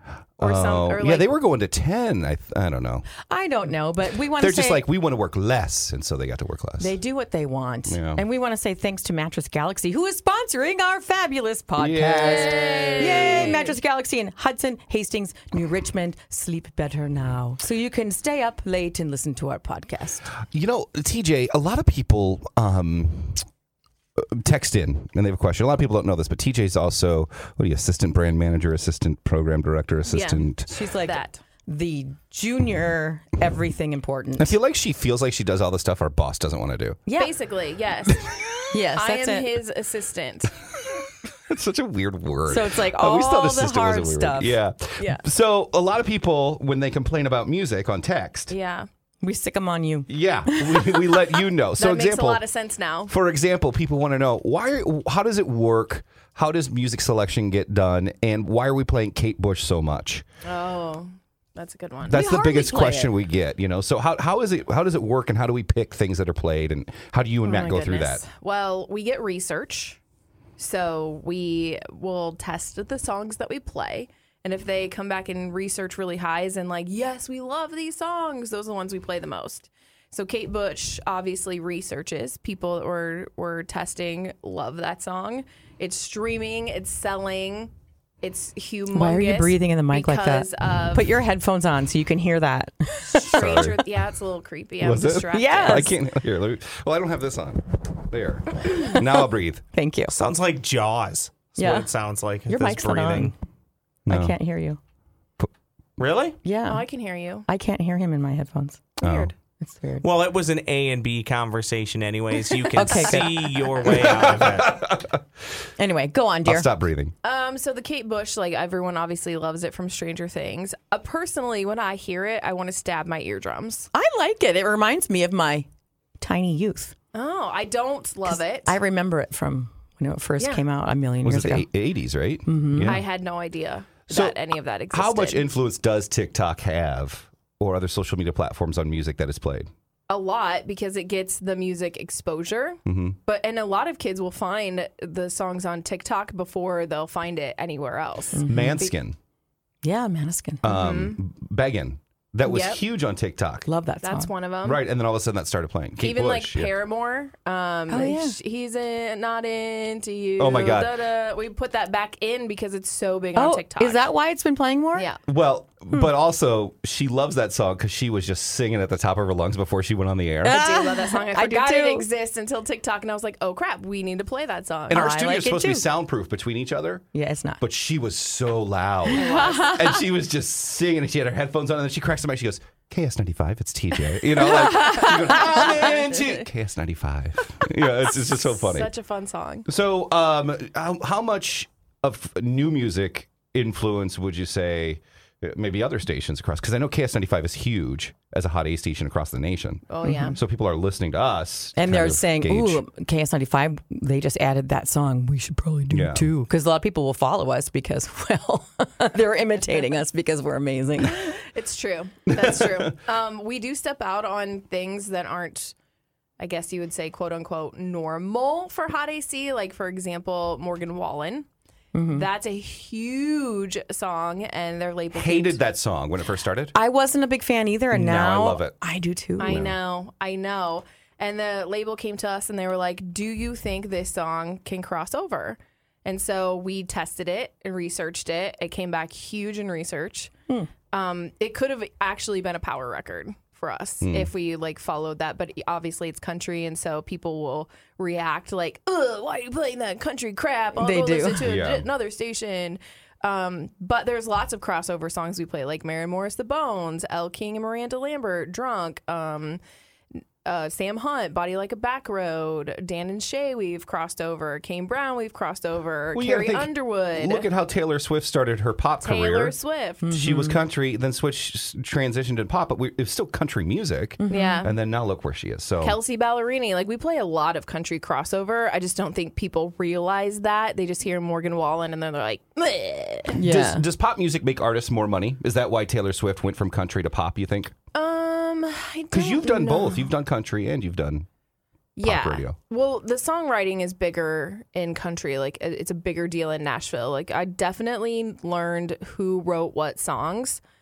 or some- or Oh. yeah, like- they were going to ten. I th- I don't know. I don't know, but we want They're to say just like we want to work less, and so they got to work less. they do what they want. Yeah. And we want to say thanks to Mattress Galaxy, who is sponsoring our fabulous podcast. Yay! Yay! Mattress Galaxy in Hudson, Hastings, New Richmond. Sleep better now. So you can stay up late and listen to our podcast. You know, TJ, a lot of people um, text in and they have a question. A lot of people don't know this, but TJ's also what are you, assistant brand manager, assistant program director, assistant. She's like That. the junior everything important. I feel like she feels like she does all the stuff our boss doesn't want to do. Yeah. basically, yes. yes, I that's am it. his assistant. It's such a weird word. Uh, So it's like I always thought all the assistant was a hard weird word. stuff. Yeah. Yeah. So a lot of people, when they complain about music on text, Yeah, We stick them on you. yeah, we, we let you know. So that example, makes a lot of sense now. for example, people want to know why, how does it work? How does music selection get done? And why are we playing Kate Bush so much? Oh, that's a good one. That's the hardly biggest play question we get, you know. So how, how is it how does it work and how do we pick things that are played and how do you and Matt Oh my go goodness. through Well, we get research. So we will test the songs that we play. And if they come back and research really highs and like, yes, we love these songs, those are the ones we play the most. So Kate Bush obviously researches. People that were, were testing love that song. It's streaming, it's selling, it's humongous. Why are you breathing in the mic like that? because Of Put your headphones on so you can hear that. stranger, yeah, it's a little creepy. I was, Was it? that? distracted. Yeah. I Yes. can't hear. Let me, well, I don't have this on. There. now I'll breathe. Thank you. Sounds like Jaws. Is Yeah. what it sounds like. Your This mic's not on. I can't hear you. Really? Yeah. Oh, I can hear you. I can't hear him in my headphones. Oh. Weird. It's weird. Well, it was an A and B conversation, anyways. You can Okay, good. see your way out of it. Anyway, go on, I'll dear. stop breathing. Um, so the Kate Bush, like everyone obviously loves it from Stranger Things. Uh, personally, when I hear it, I want to stab my eardrums. I like it. It reminds me of my tiny youth. Oh, I don't love it. I remember it from when it first Yeah. came out a million Was years it ago. the eighties, right? Yeah. Mm-hmm. I had no idea So, that any of that existed. How much influence does TikTok have or other social media platforms on music that is played? a lot because it gets the music exposure. Mm-hmm. But and a lot of kids will find the songs on TikTok before they'll find it anywhere else. Mm, Manskin. Yeah, Maniskin. Um Beggin. That was Mm-hmm. Yep. huge on TikTok. Love that song. That's one of Um, them. Right. And then all of a sudden that started playing. Kate Even Bush. like yeah. Paramore, um, Oh, yeah. sh- he's in, not into you. Oh, my God. da-da. We put that back in because it's so big on Oh, TikTok. is that why it's been playing more? Yeah. Well, Hmm. but also she loves that song because she was just singing at the top of her lungs before she went on the air. I do love that song. I I do forgot it too. exists until TikTok, and I was like, oh crap, we need to play that song. and our Oh, I studio's like it supposed to be too. soundproof between each other, Yeah, it's not. but she was so loud, and she was just singing, and she had her headphones on, and then she cracks the mic. She goes, "KS ninety five, it's TJ," you know, like she goes, "I'm into KS ninety five. Yeah, it's, it's just so funny. Such a fun song. so, um, how, how much of new music influence would you say? uh, Maybe other stations across, because I know KS ninety five is huge as a hot A station across the nation. Oh yeah. So people are listening to us. to And they're kind of saying, gauge. ooh, KS95, they just added that song. We should probably do Yeah. it too. Because a lot of people will follow us because, well, they're imitating us because we're amazing. It's true. That's true. um, we do step out on things that aren't, I guess you would say, quote unquote, normal for Hot AC. Like, for example, Morgan Wallen. Mm-hmm. That's a huge song, and their label hated that song when it first started. I wasn't a big fan either. And Now I now love it. I do too. I know, I know. And the label came to us and they were like, Do you think this song can cross over? And so we tested it and researched it. It came back huge in research. Um, it could have actually been a power record for us Hmm. if we like followed that, but e, obviously it's country, and so people will react like, "Ugh, why are you playing that country crap?" I'll They go do. listen to Yeah. another station. Um, but there's lots of crossover songs we play, like Mary Morris, The Bones, L. King and Miranda Lambert, Drunk. Um, uh, Sam Hunt, Body Like a Back Road, Dan and Shay, we've crossed over. Kane Brown, we've crossed over. Well, you gotta Carrie think- Underwood. Look at how Taylor Swift started her pop Taylor career. Hmm. Swift. She was country, then switched, transitioned to pop, but we, it was still country music. Mm-hmm. Yeah. And then now look where she is. So Kelsey Ballerini. Like we play a lot of country crossover. I just don't think people realize that. They just hear Morgan Wallen and then they're like, "Bleh." does, does pop music make artists more money? Is that why Taylor Swift went from country to pop, you think? um, I Because you've done don't know. both. You've done country and you've done. yeah. radio. Well, the songwriting is bigger in country. Like it- it's a bigger deal in Nashville. Like I definitely learned who wrote what songs,